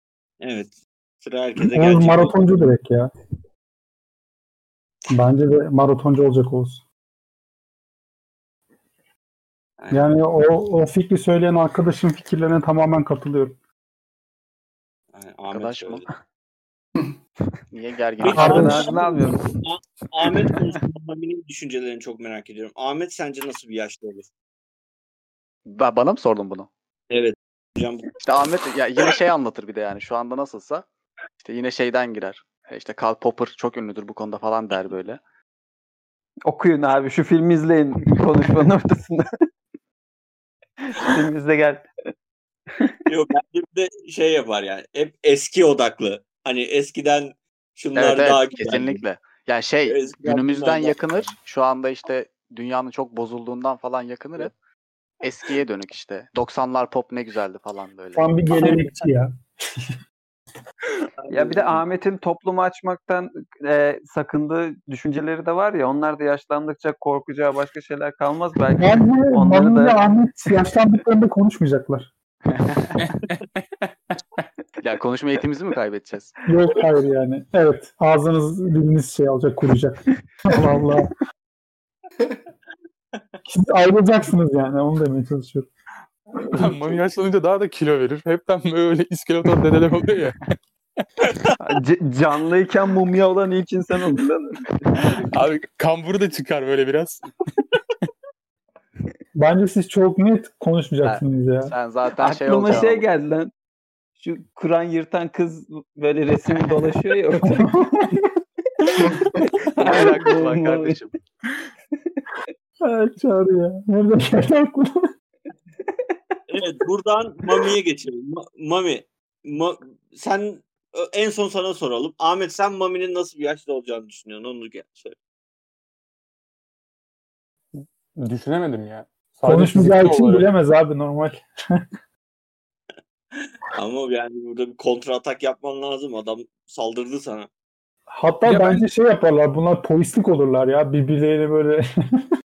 Evet. Sıra herkese Oğuz maratoncu direkt ya. Bence de maratoncu olacak Oğuz. Yani o, o fikri söyleyen arkadaşın fikirlerine tamamen katılıyorum. Yani Ahmet Arkadaş mı? Niye gergin? Ağzını almıyorum. Ahmet konusunda düşüncelerini çok merak ediyorum. Ahmet sence nasıl bir yaşta olur? Ba- Bana mı sordun bunu? Evet. Hocam İşte Ahmet ya yine şey anlatır bir de yani şu anda nasılsa işte yine şeyden girer. E İşte Karl Popper çok ünlüdür bu konuda falan der böyle. Okuyun abi şu filmi izleyin konuşmanın ortasında. şu filmi izle gel. yok bence bir de şey yapar yani. Hep eski odaklı. Hani eskiden şunlar Evet evet daha güzeldi. kesinlikle. Yani şey Eskiden günümüzden daha yakınır. güzeldi. Şu anda işte dünyanın çok bozulduğundan falan yakınır hep. Eskiye dönük işte. 90'lar pop ne güzeldi falan böyle. Tam bir gelenekçi ya. Ya bir de Ahmet'in toplumu açmaktan e, sakındığı düşünceleri de var ya onlar da yaşlandıkça korkacağı başka şeyler kalmaz belki. Bence Onları Mami da- ile Ahmet yaşlandıklarında konuşmayacaklar. Ya konuşma eğitimimizi mi kaybedeceğiz? Yok hayır yani. Evet ağzınız diliniz şey alacak kuracak. Allah Allah. Siz ayrılacaksınız yani onu demeye çalışıyorum. Mami yaşlanınca daha da kilo verir. Hepten böyle iskeleton dedeler oluyor ya. C- canlıyken mumya olan ilk insan oldu. lan. Abi kamburu da çıkar böyle biraz. Bence siz çok net konuşmayacaksınız ya. Sen zaten şey Aklıma olacaksın. şey geldi lan. Şu Kur'an yırtan kız böyle resim dolaşıyor ya aklına var kardeşim? Ay Çağrı ya. Nereden geldi aklına? Evet buradan Mami'ye geçelim. Ma- Mami Ma- sen en son sana soralım. Ahmet sen Mami'nin nasıl bir yaşta olacağını düşünüyorsun? Onu gel söyle. Düşünemedim ya. Sadece Konuşmayacağı için olarak. bilemez abi normal. Ama yani burada bir kontra atak yapman lazım. Adam saldırdı sana. Hatta Ya ben- bence şey yaparlar. Bunlar polislik olurlar ya. Birbirleriyle böyle